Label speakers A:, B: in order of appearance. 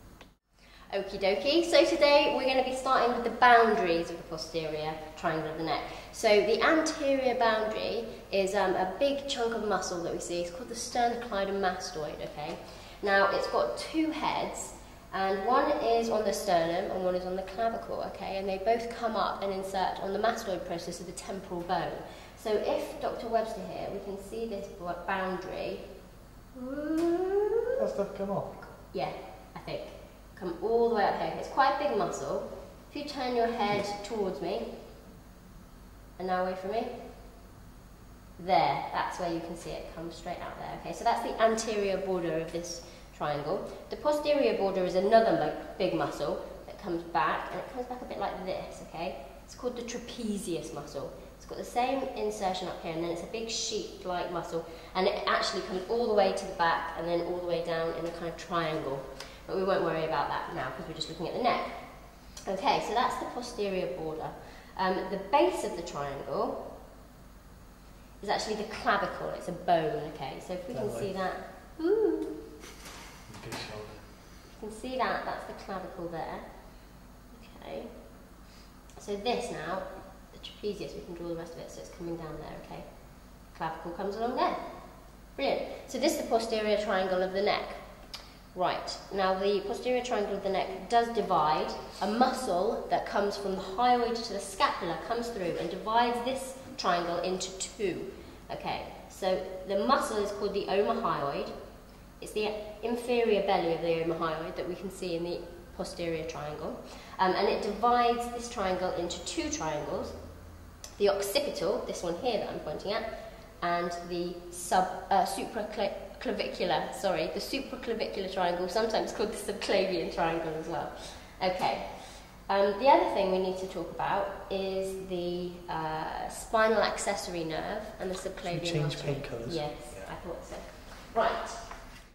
A: Okie dokie, so today we're going to be starting with the boundaries of the posterior triangle of the neck. So the anterior boundary is um, a big chunk of muscle that we see, it's called the sternocleidomastoid, okay? Now it's got two heads and one is on the sternum and one is on the clavicle, okay? And they both come up and insert on the mastoid process of the temporal bone. So if Dr. Webster here, we can see this boundary.
B: Has that come off?
A: Yeah, I think come all the way up here. It's quite a big muscle. If you turn your head towards me, and now away from me, there, that's where you can see it come straight out there. Okay, so that's the anterior border of this triangle. The posterior border is another big muscle that comes back, and it comes back a bit like this, okay? It's called the trapezius muscle. It's got the same insertion up here, and then it's a big sheet-like muscle, and it actually comes all the way to the back, and then all the way down in a kind of triangle. But we won't worry about that now because we're just looking at the neck. Okay, so that's the posterior border. Um, the base of the triangle is actually the clavicle. It's a bone, okay? So if we can see that, ooh,
B: Big shoulder.
A: you can see that, that's the clavicle there. Okay. So this now, the trapezius, we can draw the rest of it, so it's coming down there, okay? Clavicle comes along there. Brilliant. So this is the posterior triangle of the neck. Right, now the posterior triangle of the neck does divide. A muscle that comes from the hyoid to the scapula comes through and divides this triangle into two. Okay, so the muscle is called the omohyoid. It's the inferior belly of the omohyoid that we can see in the posterior triangle. Um, and it divides this triangle into two triangles. The occipital, this one here that I'm pointing at, and the sub, uh, supraclavicular, sorry, the supraclavicular triangle, sometimes called the subclavian triangle as well. Okay. Um, the other thing we need to talk about is the uh, spinal accessory nerve and the subclavian
B: Should change paint colours?
A: Yes,
B: Yeah.
A: I thought so. Right.